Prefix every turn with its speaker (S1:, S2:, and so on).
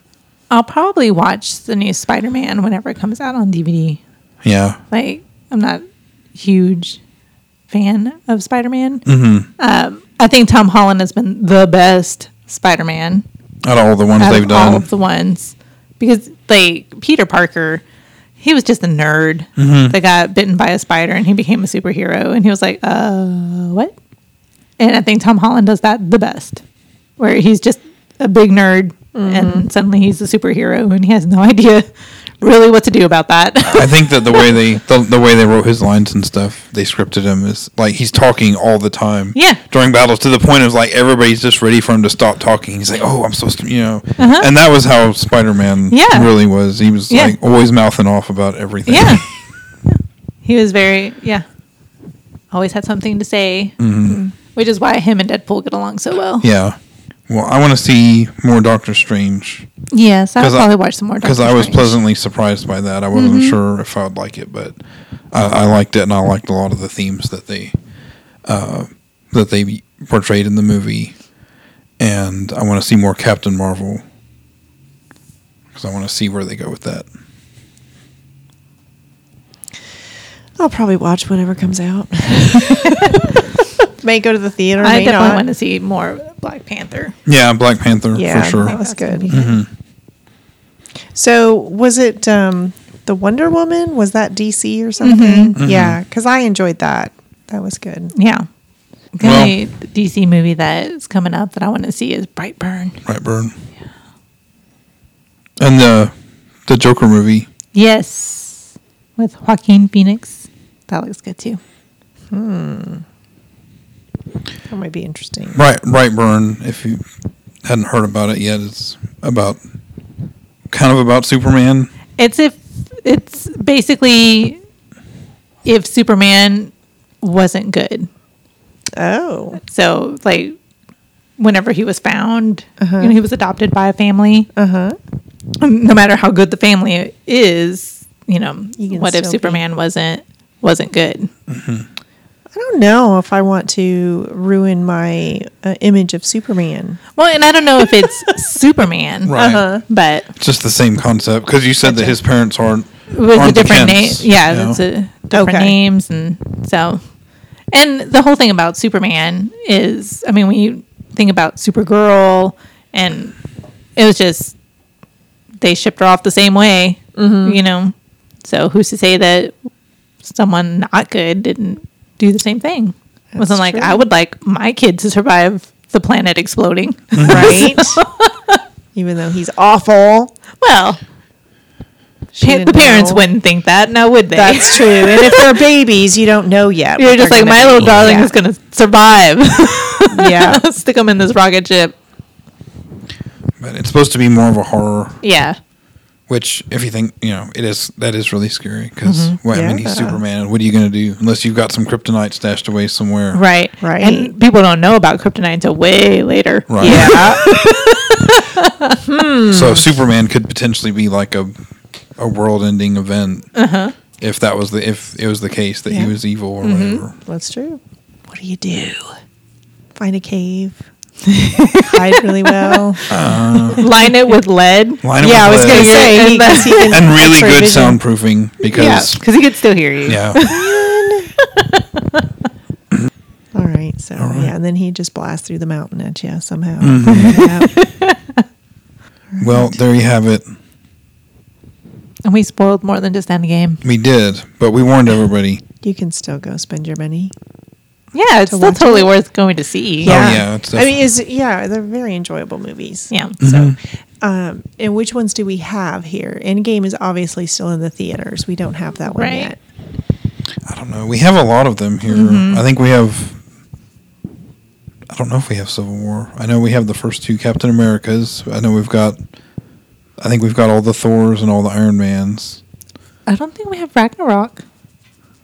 S1: I'll probably watch the new Spider Man whenever it comes out on DVD.
S2: Yeah,
S1: like I'm not a huge fan of Spider Man.
S2: Mm-hmm.
S1: Um, I think Tom Holland has been the best Spider Man
S2: out of all the ones
S1: out
S2: they've
S1: of all
S2: done,
S1: of the ones because like Peter Parker, he was just a nerd
S2: Mm-hmm.
S1: that got bitten by a spider and he became a superhero and he was like, uh, what? And I think Tom Holland does that the best, where he's just a big nerd. And suddenly he's a superhero, and he has no idea really what to do about that.
S2: I think that the way they the, the way they wrote his lines and stuff, they scripted him is like he's talking all the time.
S1: Yeah.
S2: During battles to the point of like everybody's just ready for him to stop talking. He's like, "Oh, I'm supposed to," you know. And that was how Spider-Man
S1: Uh-huh. Yeah.
S2: really was. He was
S1: Yeah.
S2: like always mouthing off about everything.
S1: Yeah. He was very, yeah. Always had something to say, which is why him and Deadpool get along so well.
S2: Mm-hmm. yeah. Well, I want to see more Doctor Strange
S1: Yes, I would
S2: 'Cause I-
S1: probably watch some more.
S2: because
S1: Doctor
S2: I was
S1: Strange.
S2: pleasantly surprised by that. I wasn't
S3: Mm-hmm.
S2: sure if I'd like it, but I, I liked it, and I liked a lot of the themes that they uh, that they portrayed in the movie. And I want to see more Captain Marvel because I want to see where they go with that.
S3: I'll probably watch whatever comes out. may go to the theater.
S1: I
S3: may
S1: definitely
S3: not.
S1: want to see more Black Panther.
S2: Yeah, Black Panther
S3: Yeah,
S2: for sure.
S3: that was
S1: That's gonna
S3: good.
S1: be
S2: Mm-hmm.
S1: good.
S3: So was it um, the Wonder Woman? Was that DC or something?
S1: Mm-hmm.
S2: Mm-hmm.
S3: Yeah, because I enjoyed that. That was good.
S1: Yeah. The
S2: Well-
S1: only DC movie that is coming up that I want to see is Brightburn.
S2: Right, Burn. And the the Joker movie.
S1: Yes, with Joaquin Phoenix. That looks good too.
S3: That might be interesting.
S2: Right, Brightburn. If you hadn't heard about it yet, it's about kind of about Superman.
S1: It's if it's basically if Superman wasn't good.
S3: Oh,
S1: So like whenever he was found,
S3: Uh-huh.
S1: you know, he was adopted by a family. No matter how good the family is, you know,
S3: You can
S1: what if
S3: still
S1: Superman wasn't wasn't good?
S3: I don't know if I want to ruin my uh, image of Superman.
S1: Well, and I don't know if it's Superman,
S2: Right.
S3: Uh-huh.
S1: but
S2: Just the same concept because you said that his parents aren't
S1: with a
S2: aren't
S1: different name.
S2: Kents,
S1: Yeah,
S2: you know?
S1: it's a different
S3: Okay.
S1: names, and so, and the whole thing about Superman is, I mean, when you think about Supergirl, and it was just they shipped her off the same way,
S3: Mm-hmm.
S1: you know. So who's to say that someone not good didn't do the same thing? Wasn't like
S3: true.
S1: I would like my kid to survive the planet exploding.
S2: Hmm.
S3: right? Even though he's awful.
S1: well,
S3: She
S1: pa- the
S3: didn't
S1: parents
S3: know.
S1: wouldn't think that, now would they?
S3: That's true. And if they're babies, you don't know yet.
S1: You're
S3: what
S1: just
S3: they're
S1: like,
S3: gonna
S1: my
S3: be."
S1: little darling
S3: yeah.
S1: is going to survive.
S3: Yeah.
S1: Stick him in this rocket ship.
S2: But it's supposed to be more of a horror,
S1: Yeah.
S2: which if you think you know, it is that is really scary because I mean he's
S3: Mm-hmm. Yeah.
S2: Superman. and What are you going to do unless you've got some kryptonite stashed away somewhere?
S1: Right.
S3: Right.
S1: And people don't know about kryptonite until way later.
S2: Right.
S3: yeah. Hmm.
S2: So Superman could potentially be like a a world-ending event if that was the if it was the case that
S3: Uh-huh. Yeah. Mm-hmm.
S2: he was evil or whatever.
S3: That's true. What do you do? Find a cave. Hide really well.
S1: Line it with lead.
S2: Line it
S3: yeah, I
S2: with
S3: was
S2: lead.
S3: going to say he, 'cause he can
S2: and really
S3: X-ray
S2: good
S3: vision.
S2: soundproofing
S1: Yeah.
S2: because
S1: Because he could still hear you.
S2: yeah.
S3: All right, so yeah, and then he just blasts through the mountain at you somehow.
S2: Well, there you have it.
S1: And we spoiled more than just Endgame.
S2: We did, but we warned everybody.
S3: You can still go spend your money.
S1: Yeah, it's still
S3: watch
S1: totally worth going to see.
S2: Yeah. yeah, it's
S3: I mean, is yeah, they're very enjoyable movies.
S1: Yeah.
S2: Mm-hmm.
S3: So, um, and which ones do we have here? Endgame is obviously still in the theaters. We don't have that one
S1: Right.
S3: yet.
S2: I don't know. We have a lot of them here. I think we have. I don't know if we have Civil War. I know we have the first two Captain Americas. I know we've got. I think we've got all the Thors and all the Iron Mans.
S1: I don't think we have Ragnarok.